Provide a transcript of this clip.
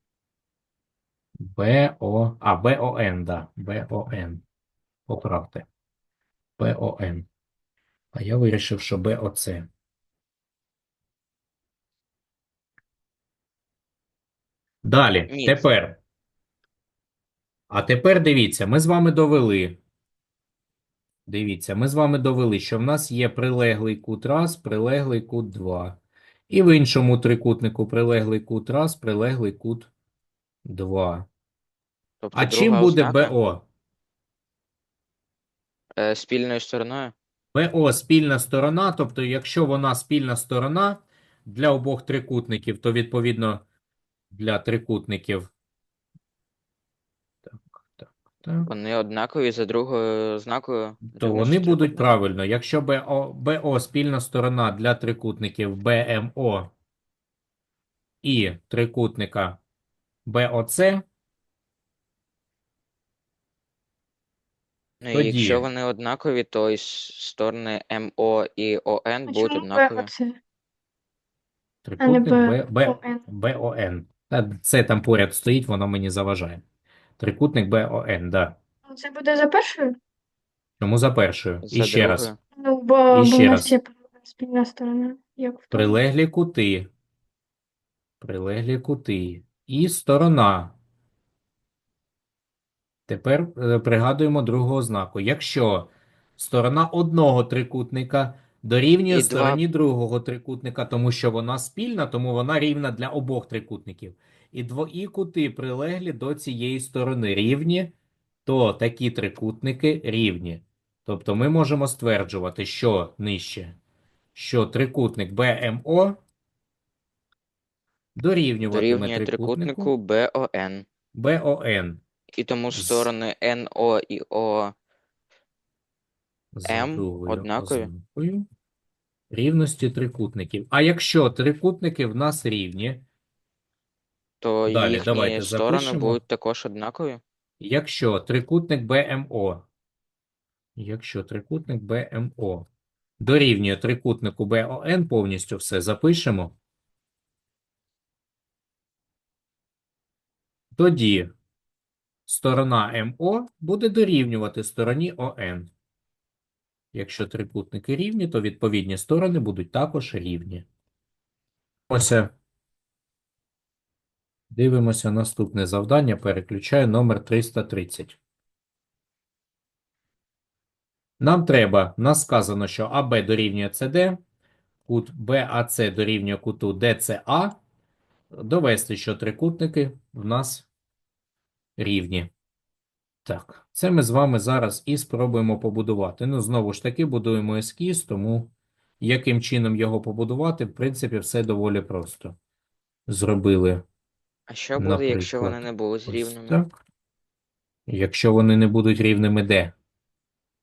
БО, а, БОН, да, БОН. Поправте. БОН. А я вирішив, що БОЦ. Далі, Ні. тепер. А тепер дивіться, ми з вами довели. Дивіться, ми з вами довели, що в нас є прилеглий кут раз, прилеглий кут 2. І в іншому трикутнику прилеглий кут раз, прилеглий кут 2. Тобто А чим буде ознака БО? е, спільною стороною. БО спільна сторона, тобто, якщо вона спільна сторона для обох трикутників, то відповідно для трикутників. Так. Вони однакові за другою ознакою То вони будуть правильно. Якщо БО, БО спільна сторона для трикутників БМО і трикутника БОЦ, Ну, і тоді- якщо вони однакові, то і сторони МО і ОН А будуть чому однакові. БОЦ, а не трикутник Б, Б, БОН? БОН. Та це там поряд стоїть, воно мені заважає. Трикутник БОН, да. Це буде за першою? Чому за першою? І ще раз. Ну, бо, І бо ще в нас раз. є спільна сторона. Як в тому. Прилеглі кути. Прилеглі кути. І сторона. Тепер е, пригадуємо другу ознаку. Якщо сторона одного трикутника дорівнює І два- стороні другого трикутника, тому що вона спільна, тому вона рівна для обох трикутників. І двої кути прилеглі до цієї сторони рівні, то такі трикутники рівні. Тобто ми можемо стверджувати, що нижче, що трикутник БМО дорівнюватиме Дорівнює трикутнику БОН. БОН. І тому З- сторони НО і О М другою однакові? ознакою рівності трикутників. А якщо трикутники в нас рівні, то Далі, їхні давайте сторони запишемо. будуть також однакові. якщо трикутник БМО, якщо трикутник БМО дорівнює трикутнику БОН, повністю все запишемо, тоді сторона МО буде дорівнювати стороні ОН. Якщо трикутники рівні, то відповідні сторони будуть також рівні. Ось. Дивимося наступне завдання. Переключаю номер 330. Нам треба, нас сказано, що АБ дорівнює СД, кут БАЦ дорівнює куту ДЦА. Довести, що трикутники в нас рівні. Так, це ми з вами зараз і спробуємо побудувати. Ну, знову ж таки, будуємо ескіз, тому яким чином його побудувати, в принципі, все доволі просто. Зробили А що буде, якщо вони не будуть ось рівними? так. Якщо вони не будуть рівними де?